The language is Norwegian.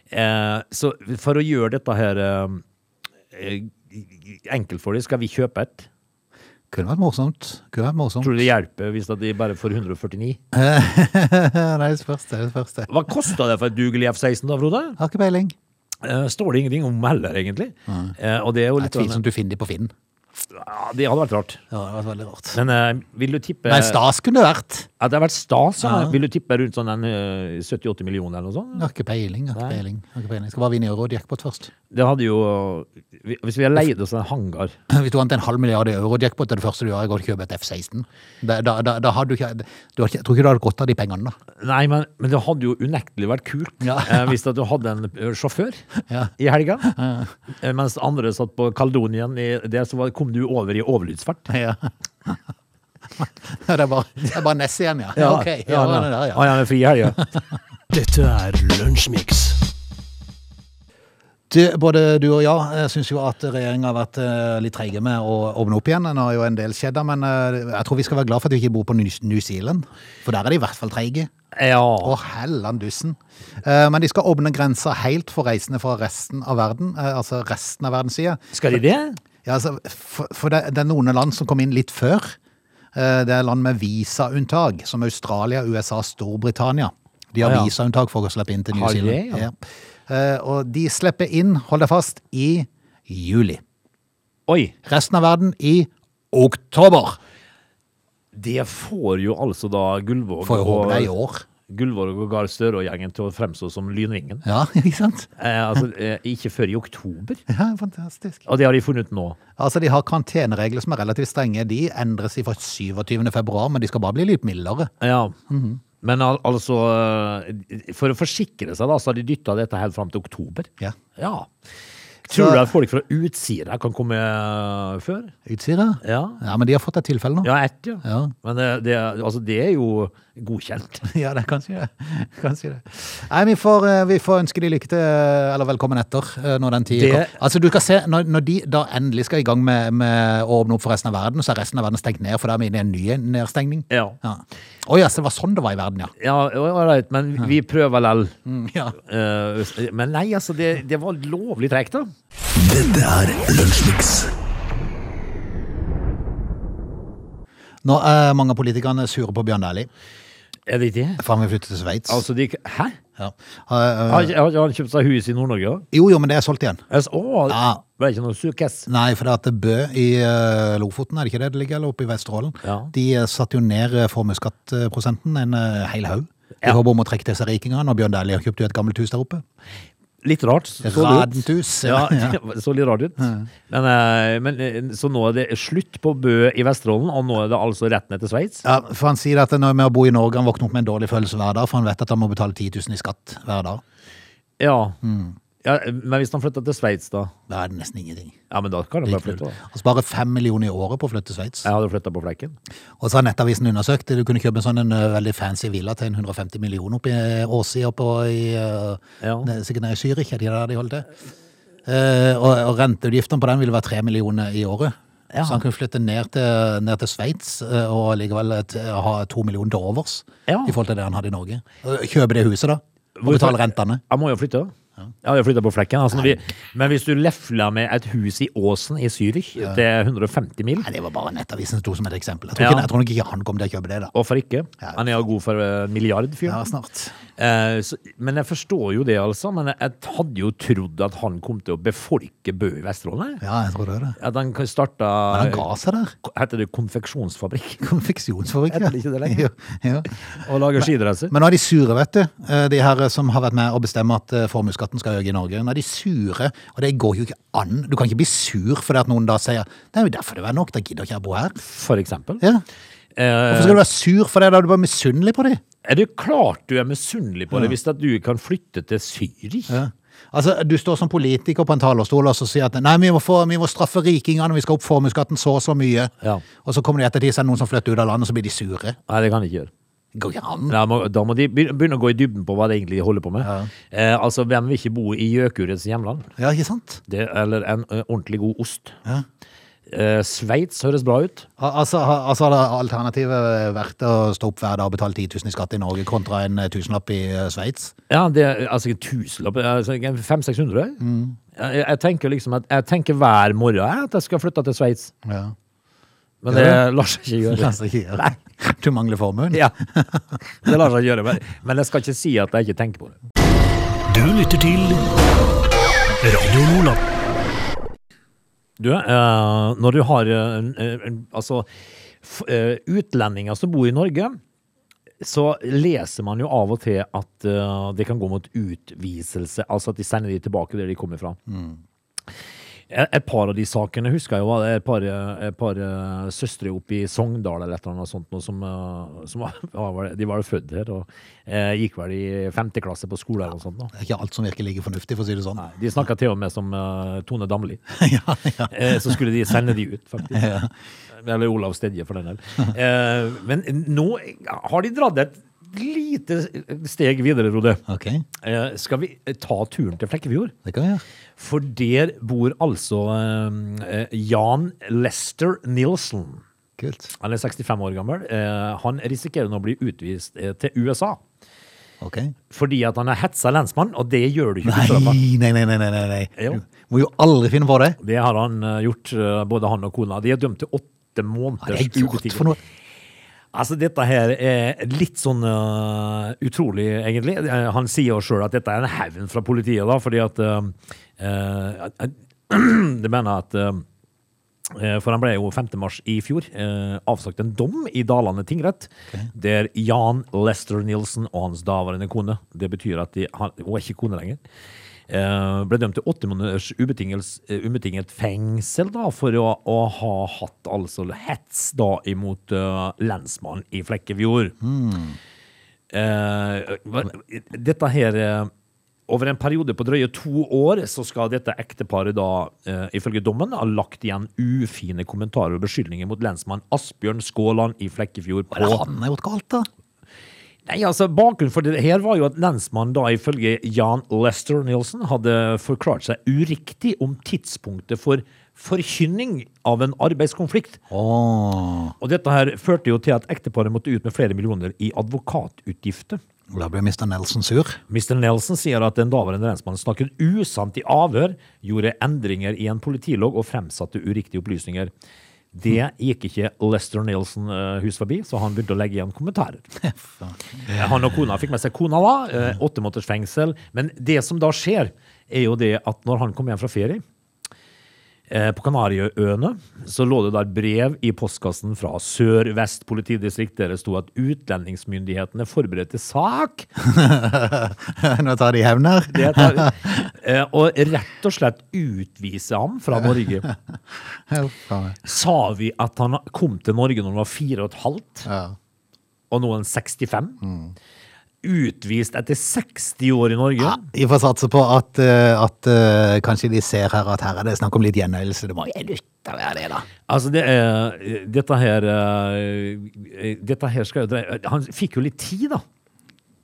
Eh, så for å gjøre dette her eh, enkelt for dem, skal vi kjøpe et. Kunne vært morsomt. Kunne vært morsomt. Tror du det hjelper hvis at de bare får 149? Nei, det spørs det. det spørs det. Hva kosta det for et dugelig F-16 da, Frode? Har ikke peiling. Eh, Står det ingenting om heller, egentlig? Eh, Og det er jo Det er litt sånn- tvilsomt du finner de på Finn. ja, Det hadde vært rart. Ja, det var veldig rart. Men eh, vil du tippe Nei, stas kunne det vært. Ja, det har vært stas? Ja. Ja. Vil du tippe rundt sånn en, eh, 70-80 millioner eller noe sånt? Har ikke peiling. Har ikke Nei. peiling. Har ikke peiling. Skal bare vinne euro og jackpot først. Det hadde jo vi- Hvis vi hadde leid oss en hangar Hvis du vant en halv milliard i euro jackpot, det er det første du gjør, er å kjøpe et F-16. Da, da, da, da har du ikke, du har ikke Jeg tror ikke du hadde godt av de pengene, da. Nei, men, men det hadde jo unektelig vært kult Ja. eh, hvis at du hadde en eh, sjåfør Ja. i helga. Eh, Mens andre satt på Kaldonien i det, så var- kom du over i overlydsfart. Ja. det er bare, det er bare Ness igjen, ja. ok. Ja, ja, det der, ja. Ah, ja, med fri helg, ja. Dette er Lunsjmix. Du, både du og jeg syns jo at regjeringa har vært eh, litt treige med å åpne opp igjen. Nå har jo en del skjedd, da, men eh, jeg tror vi skal være glad for at vi ikke bor på Ny- New Zealand. For der er de i hvert fall treige. ja. Å, hellan dussen. Eh, Men de skal åpne grensa helt for reisende fra resten av verden. eh, Altså resten av verdens side. Skal de det? Ja, altså, for for det, det er noen land som kom inn litt før. Eh, Det er land med visaunntak, som Australia, USA, Storbritannia. De har Ah, ja. visaunntak for å slippe inn til New Har de, Zealand. ja? Eh, Og de slipper inn, hold deg fast, i juli. Oi, Resten av verden i oktober. det får jo altså da Gullvåg Får jo håpe det er i og, år. Gullvåg og Gahr Støre og gjengen til å fremstå som lynringen. Ja, ikke sant? Eh, altså, eh, ikke før i oktober. Ja, fantastisk. Og det har de funnet ut nå. Altså, De har karanteneregler som er relativt strenge. De endres fra 27. februar, men de skal bare bli litt mildere. Ja. Mhm. Men al altså eh, For å forsikre seg, da, så har de dytta dette helt fram til oktober. Ja. Ja. Så- Tror du at folk fra utsida kan komme eh, før? Utsida? Ja. Ja, men de har fått et tilfelle nå. Ja, ett, ja. Ja. Men det, det, altså, det er jo godkjent. Ja, det er kanskje det. Kanskje det. Nei, vi får, eh, vi får ønske de lykke til, eh, eller velkommen etter, eh, når den tida Det- kommer. Altså, du kan se, når, når de da endelig skal i gang med, med å åpne opp for resten av verden, så er resten av verden stengt ned, for da er vi inne i en ny nedstengning. Ja. Ja. Å ja, så det var sånn det var i verden, ja. Mm, Ja, ålreit, men vi prøver lell. ja. Eh, men nei, altså, det, det var lovlig tregt, da. Dette er Lunsjmix. Nå er mange av politikerne sure på Bjørn Dæhlie, Er det ikke det? for han vil flytte til Sveits. Altså, de, hæ? Ja. Eh, eh, Har, ikke- har, ikke han kjøpt seg hus i Nord-Norge òg? Jo, jo, men det er solgt igjen. Å, Ja. ble ikke noe sukkes? Nei, for det er at Bø i eh, Lofoten, er det ikke det det ligger, eller oppe i Vesterålen, Ja. de eh, satte jo ned eh, formuesskattprosenten en eh, hel haug. I Ja. håp om å trekke til seg rikingene, og Bjørn Dæhlie har kjøpt jo et gammelt hus der oppe. Litt rart. så det ut. Radent hus. Ja, Ja. det så litt rart ut. Men, eh, men, eh, så nå er det slutt på Bø i Vesterålen, og nå er det altså rett ned til Sveits? Ja, for han sier at når med å bo i Norge, han våkner opp med en dårlig følelse hver dag, for han vet at han må betale 10 000 i skatt hver dag. Ja. ja. Men hvis han flytter til Sveits, da? Da er det nesten ingenting. Ja, men da kan han bare flytte, da. Han sparer 5 millioner i året på å flytte til Sveits. Jeg hadde flytta på flekken. Og så har Nettavisen undersøkt, du kunne kjøpe en sånn en eh, veldig fancy villa til en 150 millioner oppe i Åsia, oppe i, eh, Ja. ne- sikkert nede i Zürich, er det der de holdt til? Eh, og, og renteutgiftene på den ville være 3 millioner i året. Ja. Så han kunne flytte ned til, ned til Sveits eh, og likevel eh, t- ha 2 millioner til overs Ja. i forhold til det han hadde i Norge. Eh, Kjøpe det huset da, og Hvorfor- betale rentene. Jeg må jo flytte, da. Ja, vi flytta på flekken. Altså, når vi, men hvis du lefla med et hus i Åsen i Zürich, det er 150 mil. Nei, det var bare Nettavisen som sto som et eksempel. Jeg tror, Ja. ikke, jeg tror nok ikke han kom til å kjøpe det, da. Hvorfor ikke? Ja. Han er jo god for eh, milliard, fyren. Ja, snart. Eh, så- men jeg forstår jo det, altså. Men jeg, jeg hadde jo trodd at han kom til å befolke Bø i Vesterålen. jeg. Ja, jeg tror det er det. At han starta Men han ga seg der. Heter det konfeksjonsfabrikk? Konfeksjonsfabrikk. Heter det ikke det lenger? Jo, jo. Og lager skidresser? Men nå er de sure, vet du. Eh, De her eh, som har vært med å bestemme at eh, formuesskatten skal øke i Norge. Nå er de sure, og det går jo ikke an. Du kan ikke bli sur fordi at noen da sier det er jo derfor det var nok, da gidder ikke jeg å bo her. For eksempel. Ja. Eh, Hvorfor skal du være sur for det? Da er du bare misunnelig på dem. er det jo klart du er misunnelig på det, hvis at du kan flytte til Zürich? Ja. Altså, Du står som politiker på en talerstol og så sier at nei, vi må, få, vi må straffe rikingene, vi skal opp formuesskatten så og så mye. Ja. Og så kommer det i ettertid så er det noen som flytter ut av landet, og så blir de sure. Nei, det kan jeg ikke gjøre. Det går ikke an. Nei, må, da må de begyn- begynne å gå i dybden på hva de egentlig holder på med. Eh, altså, hvem vil ikke bo i gjøkurets hjemland? Ja, ikke sant? Det, eller en eh, ordentlig god ost. Ja. Eh, Sveits høres bra ut. Al- Altså, ha- altså hadde alternativet vært å stå opp hver dag og betale 10 000 i skatt i Norge kontra en eh, tusenlapp i eh, Sveits? Ja, det er altså en tusenlapp, altså, 500-600. Mm. Jeg, jeg tenker liksom at jeg tenker hver morgen jeg, at jeg skal flytte til Sveits, Ja. men Gjør det du? lar seg ikke gjøre. Altså, ikke gjør det. Du mangler formuen? Ja, det lar seg gjøre, men, men jeg skal ikke si at jeg ikke tenker på det. Du lytter til Radio Nordland. Du, eh, når du har eh, en- en- altså f, eh, utlendinger som bor i Norge, så leser man jo av og til at eh, det kan gå mot utviselse, altså at de sender de tilbake der de kommer fra. Et et par av de sakene husker jeg jo, var det et par, et par eh, søstre oppe i Sogndal eller et eller annet sånt, noe som, eh, som var, var, det- de var jo født her og eh, gikk vel i femte klasse på skole eller noe sånt. Da. Det er ikke alt som virker like fornuftig, for å si det sånn. De snakka til og med som eh, Tone Damli. ja, ja. Eh, så skulle de sende de ut, faktisk. Eller Olav Stedje, for den del. Eh, men nå har de dratt et lite steg videre, Rode. Ok, Eh, skal vi ta turen til Flekkefjord? det kan vi gjøre. For der bor altså eh, Jan Lester Nilsen. Kult. Han er 65 år gammel. Eh, han risikerer nå å bli utvist eh, til USA. Ok. Fordi at han er hetsa lensmann, og det gjør du ikke. Nei, på straffa. nei, nei, nei, nei, nei. Jo. Du må jo aldri finne på det. Det har han eh, gjort, eh, både han og kona. De er dømt til åtte Hva måneders har jeg gjort ubetinget- for noe? Altså, dette her er litt sånn eh, utrolig, egentlig. Eh, han sier jo sjøl at dette er en hevn fra politiet, da, fordi at eh, eh, at- Det mener jeg at eh, eh, For han ble jo 5. mars i fjor eh, avsagt en dom i Dalane tingrett, der Jan Lester Nilsen og hans daværende kone Det betyr at de, han, hun er ikke kone lenger. eh, Ble dømt til åtte måneders ubetingels- eh, ubetinget fengsel da, for å, å ha hatt altså hets da imot eh, lensmannen i Flekkefjord. Eh, hva- dette her eh, Over en periode på drøye to år så skal dette ekteparet da, eh, ifølge dommen, ha lagt igjen ufine kommentarer og beskyldninger mot lensmann Asbjørn Skåland i Flekkefjord. Hva er det På. han har gjort galt, da? Nei, altså Bakgrunnen for det her var jo at lensmannen da, ifølge Jan Lester Nielsen, hadde forklart seg uriktig om tidspunktet for forkynning av en arbeidskonflikt. Åh, Og dette her førte jo til at ekteparet måtte ut med flere millioner i advokatutgifter. da ble Mr. Nelson sur. Mr. Nelson sier at den daværende lensmannen snakket usant i avhør, gjorde endringer i en politilog og fremsatte uriktige opplysninger. Det gikk ikke Lester Nelson eh, hus forbi, så han begynte å legge igjen kommentarer. Eh, Han og kona fikk med seg kona da, eh, åtte måneders fengsel. Men det som da skjer, er jo det at når han kom hjem fra ferie, eh, på Kanariøyene så lå det der brev i postkassen fra Sør-Vest politidistrikt der det sto at utlendingsmyndighetene forberedte sak Nå tar de hevn her. det tar, eh, og rett og slett utvise ham fra Norge. Ja, faen meg. Sa vi at han kom til Norge når han var fire og et halvt, Ja. og nå er han 65? Utvist etter 60 år i Norge? Vi får satse på at, eh, at eh, kanskje de ser her at her er det snakk om litt gjenøyelse. Det må jo lytte være det, da. Altså, det er, dette her eh, Dette her skal jo dreie Han fikk jo litt tid, da.